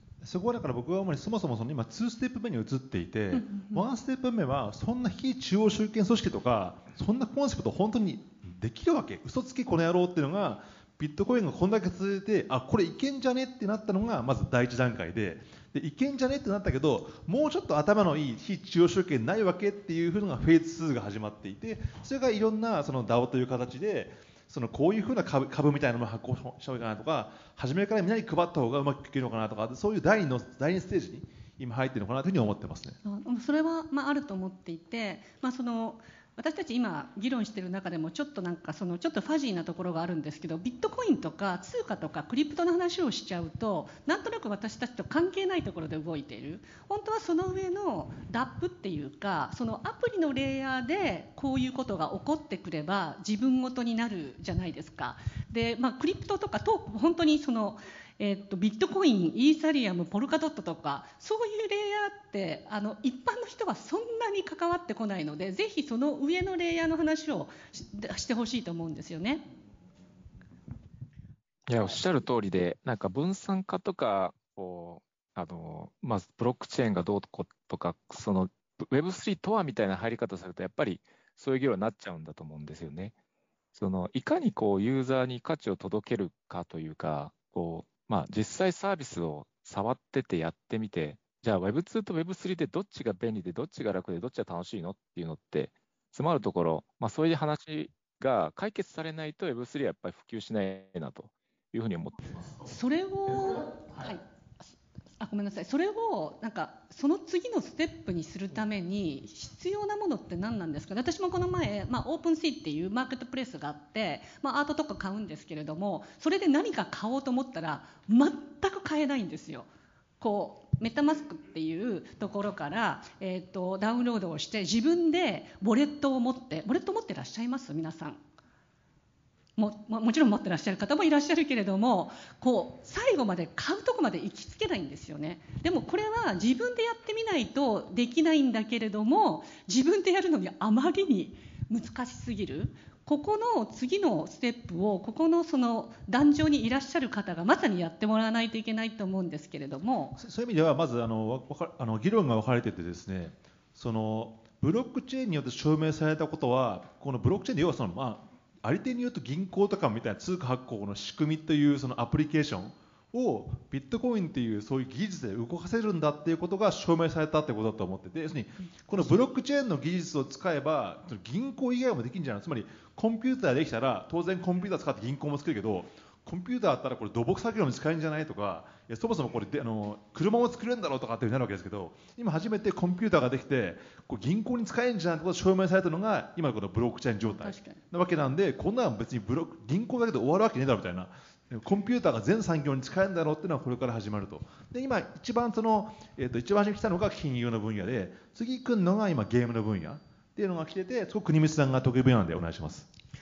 そこはだから僕は主にそもそもその今2ステップ目に移っていて、1ステップ目はそんな非中央集権組織とかそんなコンセプト本当にできるわけ。嘘つきこの野郎っていうのがビットコインがこんだけ続いてあこれいけんじゃねってなったのがまず第一段階ででいけんじゃね？ってなったけどもうちょっと頭のいい非中央集権ないわけっていうのがフェーズ2が始まっていてそれがいろんなその DAO という形でそのこういうふうな株株みたいなのを発行した方がいいかなとか初めからみんなに配った方がうまくいけるのかなとかそういう第二の第二ステージに今入ってるのかなというふうに思ってますね。あそれは、まあ、あると思っていて、まあ、その私たち今議論している中でもちょっとなんかそのちょっとファジーなところがあるんですけどビットコインとか通貨とかクリプトの話をしちゃうとなんとなく私たちと関係ないところで動いている本当はその上の DAP っていうかそのアプリのレイヤーでこういうことが起こってくれば自分ごとになるじゃないですか。で、まあ、クリプトとかトーク本当にそのえっとビットコイン、イーサリアム、ポルカドットとかそういうレイヤーってあの一般の人はそんなに関わってこないのでぜひその上のレイヤーの話をしてほしいと思うんですよね。いや、おっしゃる通りで、なんか分散化とか、こう、あの、まあ、ブロックチェーンがどうとか、その Web3 とはみたいな入り方されると、やっぱりそういう議論になっちゃうんだと思うんですよね。そのいかにこうユーザーに価値を届けるかというか、こうまあ、実際サービスを触っててやってみて、じゃあ Web2 と Web3 でどっちが便利で、どっちが楽で、どっちが楽しいのっていうのって、詰まるところ、まあ、そういう話が解決されないと Web3 はやっぱり普及しないなというふうに思ってます。それを、はい、あごめんなさい。それをなんかその次のステップにするために必要なものって何なんですか？私もこの前、まあ、オープンシーっていうマーケットプレイスがあって、まあ、アートとか買うんですけれどもそれで何か買おうと思ったら全く買えないんですよ。こうメタマスクっていうところから、えー、とダウンロードをして自分でウォレットを持ってウォレット持ってらっしゃいます？皆さん。もももちろん持ってらっしゃる方もいらっしゃるけれどもこう最後まで買うとこまで行きつけないんですよね。でもこれは自分でやってみないとできないんだけれども自分でやるのにあまりに難しすぎる。ここの次のステップをここのその壇上にいらっしゃる方がまさにやってもらわないといけないと思うんですけれども。そういう意味ではまずあのあの議論が分かれててですねそのブロックチェーンによって証明されたことはこのブロックチェーンで要はその、まあ、あり手によると銀行とかみたいな通貨発行の仕組みというそのアプリケーションをビットコインっていうそういう技術で動かせるんだっていうことが証明されたってことだと思ってて要するにこのブロックチェーンの技術を使えば銀行以外もできるんじゃないつまりコンピューターできたら当然コンピューター使って銀行も作るけどコンピューターだったらこれ土木作業に使えるんじゃない？とかいやそもそもこれであの車も作れるんだろうとかってなるわけですけど今初めてコンピューターができてこう銀行に使えるんじゃない？ってことが証明されたのが今のこのブロックチェーン状態。なわけなんでこんなの別にブロック銀行だけで終わるわけねえだろみたい。なコンピューターが全産業に使えるんだろうっていうのはこれから始まると。で今一番その、えー、と一番初めに来たのが金融の分野で次来るのが今ゲームの分野っていうのが来ててすごく国光さんが得意分野なんでお願いします